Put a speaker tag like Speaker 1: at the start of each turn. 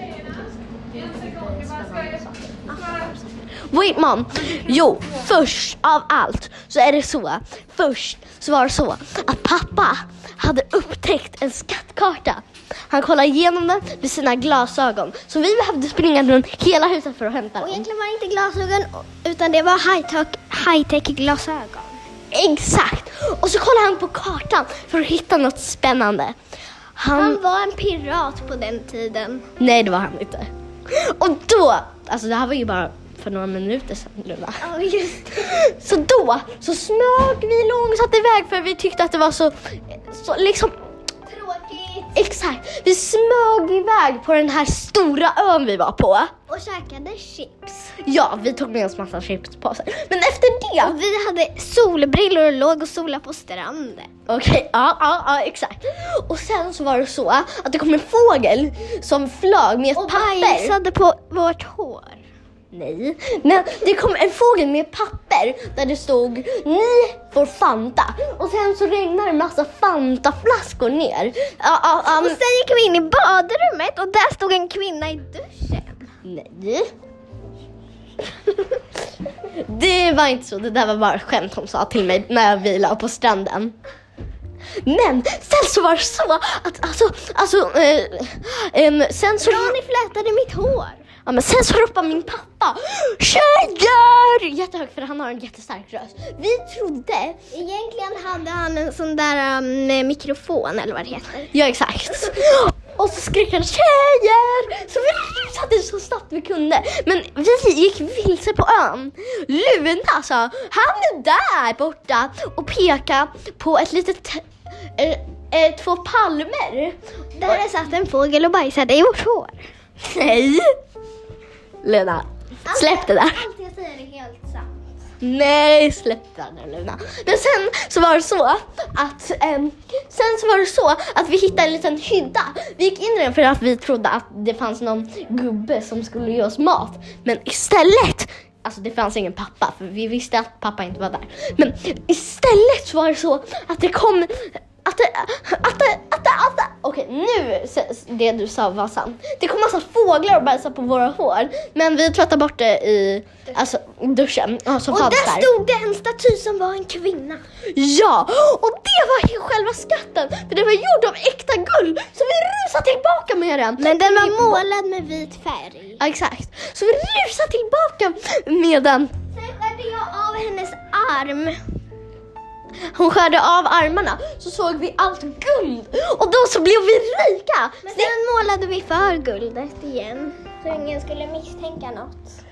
Speaker 1: Wait mom. Jo, först av allt så är det så. Först så var det så att pappa hade upptäckt en skattkarta. Han kollade igenom den med sina glasögon. Så vi behövde springa runt hela huset för att hämta
Speaker 2: Och
Speaker 1: den.
Speaker 2: egentligen var det inte glasögon utan det var high-tech glasögon.
Speaker 1: Exakt! Och så kollade han på kartan för att hitta något spännande. Han...
Speaker 2: Han var en pirat på den tiden.
Speaker 1: Nej, det var han inte. Och då, alltså det här var ju bara för några minuter sedan Luna.
Speaker 2: Ja, just det.
Speaker 1: Så då så smög vi långsamt iväg för vi tyckte att det var så, så liksom
Speaker 2: Tråkigt.
Speaker 1: exakt. Vi smög iväg på den här stora ön vi var på.
Speaker 2: Och käkade chips.
Speaker 1: Ja, vi tog med oss massa chipspåsar. Men efter det
Speaker 2: Och vi hade solbrillor och låg och solade på stranden.
Speaker 1: Okej, ja, ja, ja, exakt. Och sen så var det så att det kom en fågel som flög med ett
Speaker 2: Och
Speaker 1: papper.
Speaker 2: bajsade på vårt hår.
Speaker 1: Nej, men det kom en fågel med ett papper där det stod ni får Fanta. Och sen så regnade en massa Fanta-flaskor ner. Ja, ja, ja,
Speaker 2: Och
Speaker 1: men-
Speaker 2: sen gick vi in i badrummet och där stod en kvinna i duschen.
Speaker 1: Nej. Det var inte så, det där var bara ett skämt hon sa till mig när vi la på stranden. Men sen så var det så att alltså, alltså, eh, em, sen så...
Speaker 2: Ronny flätade mitt hår.
Speaker 1: Ja, men sen så ropar min pappa Tjejer! Jättehögt för han har en jättestark röst. Vi trodde,
Speaker 2: Egentligen hade han en sån där um, mikrofon eller vad det heter.
Speaker 1: ja exakt. Och så skrek han tjejer! Så vi rusade så snabbt vi kunde. Men vi gick vilse på ön. Luna sa han är där borta och pekade på ett litet, eh, eh, två palmer.
Speaker 2: Där satt en fågel och bajsade i vårt hår.
Speaker 1: Nej! Luna, släpp det där.
Speaker 2: Allt jag säger är helt sant.
Speaker 1: Nej, släpp den nu Luna. Men sen så var det så att ehm, sen så var det så att vi hittade en liten hydda. Vi gick in i den för att vi trodde att det fanns någon gubbe som skulle ge oss mat. Men istället, alltså det fanns ingen pappa för vi visste att pappa inte var där. Men istället så var det så att det kom att det, att det, att det, att det. Okej, nu s- det du sa var sant. Det kom massa fåglar och bajsade på våra hår. Men vi tvättade bort det i alltså, duschen. Ja, som
Speaker 2: Och
Speaker 1: fanns
Speaker 2: där stod det en staty som var en kvinna.
Speaker 1: Ja, och det var ju själva skatten. För den var gjord av äkta guld. Så vi rusade tillbaka med den.
Speaker 2: Men den var
Speaker 1: Vi-
Speaker 2: Typ målad med vit färg.
Speaker 1: Ja, exakt. Så vi rusade tillbaka med den.
Speaker 2: Sen skärde jag av hennes arm.
Speaker 1: Hon skärde av armarna så såg vi allt guld. Och då så blev vi rika.
Speaker 2: Men
Speaker 1: Det-
Speaker 2: sen målade vi för guldet igen. Så ingen skulle misstänka något.